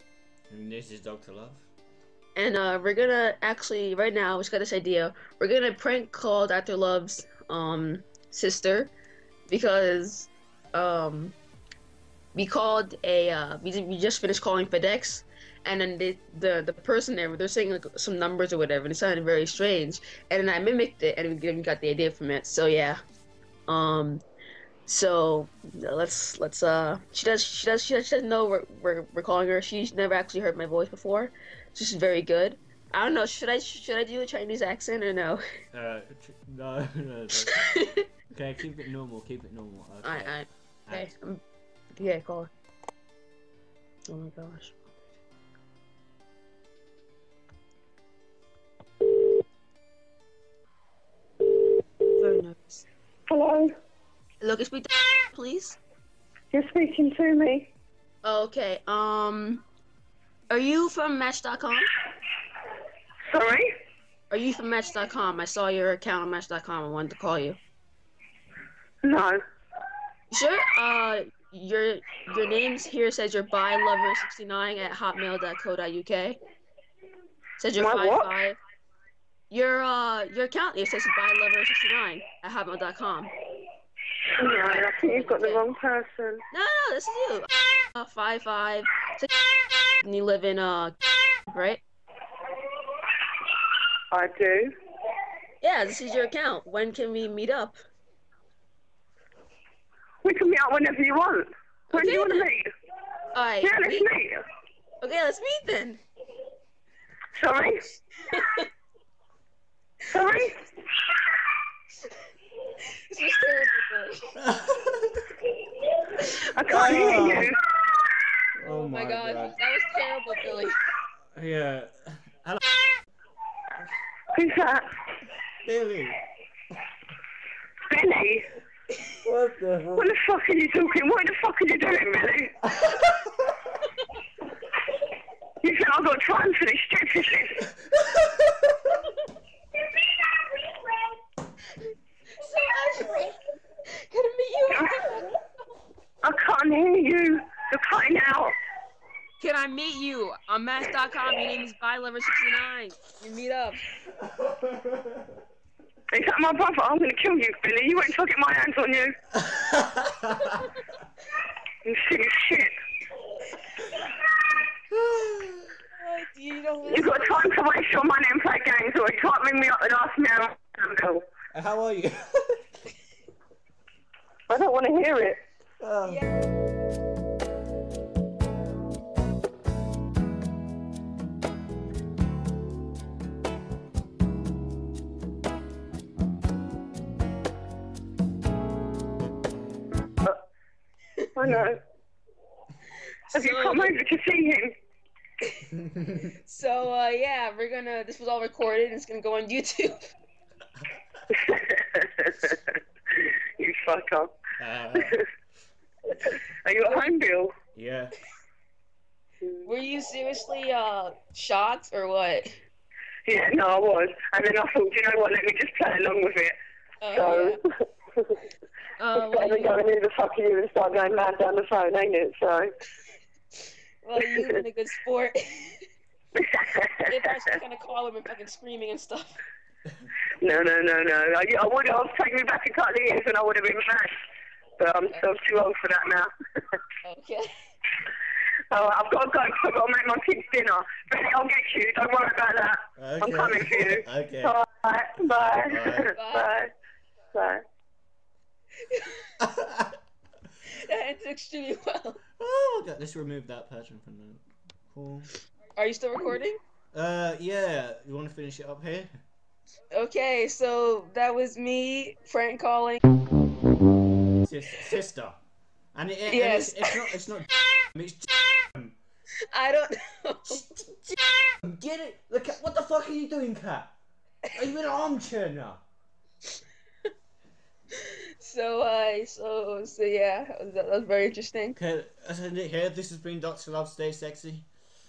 And this is Dr. Love. and uh, we're gonna actually right now. We just got this idea. We're gonna prank call Dr. Love's um sister because um we called a uh, we, we just finished calling FedEx, and then they, the the person there they're saying like some numbers or whatever, and it sounded very strange. And then I mimicked it, and we got the idea from it. So yeah, um. So let's let's uh she does she does she doesn't know we're, we're we're calling her. She's never actually heard my voice before. She's very good. I don't know. Should I should I do a Chinese accent or no? Uh, no, no. no. okay, keep it normal, keep it normal. Okay. I I okay. I'm, yeah, call her. Oh my gosh. Look, speak to please. you're speaking to me. Okay. Um, are you from Match.com? Sorry? Are you from Match.com? I saw your account on Match.com. I wanted to call you. No. Sure. Uh, your your name's here says you're bylover69 at hotmail.co.uk. Says you're five what? five. Your uh your account here says by lover sixty nine at hotmail.com. No, I think you've got the wrong person. No, no, this is you. Uh, five five. Six, and you live in uh, right? I do. Yeah, this is your account. When can we meet up? We can meet up whenever you want. When do you want to Okay. meet? All right. Yeah, let's meet- meet. Okay, let's meet then. Sorry? Sorry? this is terrible. Billy. I can't hear you. oh Oh my god, that was terrible, Billy. Yeah. Hello, Who's that? Billy. Billy? What the hell? What the fuck are you talking? What the fuck are you doing, Billy? You think I've got time for this stupid shit? So Ashley, can I meet you? I can't hear you. You're cutting out. Can I meet you on Match.com? Your name is bylover69. You meet up. Is that my brother? I'm going to kill you, Billy. You won't get my hands on you. You silly shit. you know You've got time to waste your money and play games, or you can't ring me up and ask me how I'm doing. How are you? I don't want to hear it. Oh. I know. Have you come over to see him? So uh, yeah, we're gonna. This was all recorded. and It's gonna go on YouTube. you fuck up. Uh, Are you at home, Bill? yeah. Were you seriously uh shocked or what? Yeah, no, I was. And then I thought, you know what, let me just play along with it. Uh, So, uh, Oh, it's better than well, going, who the fuck you, and start going mad down the phone, ain't it? So. well, you've been a good sport. if I was just gonna call him and fucking screaming and stuff. No, no, no, no. I, I would have taken me back a couple of years and I would have been mad. But I'm still too old for that now. Okay. oh, I've got to go 'cause I've got to make my kids dinner. But I'll get you. Don't worry about that. I'm coming for you. Okay. Bye. Bye. Bye. Bye. Bye. That ended extremely well. oh god, let's remove that person from the call. Are you still recording? Uh, yeah. You want to finish it up here? Okay, so that was me, Frank calling. Sis- sister. And it, and Yes. it's, it's not. It's not. It's I don't know. Get it? Look, at- what the fuck are you doing, cat? Are you in an armchair now? So, uh, so, so yeah, that was, very interesting. Okay, as I ended here, this has been Dr. Love Stay Sexy.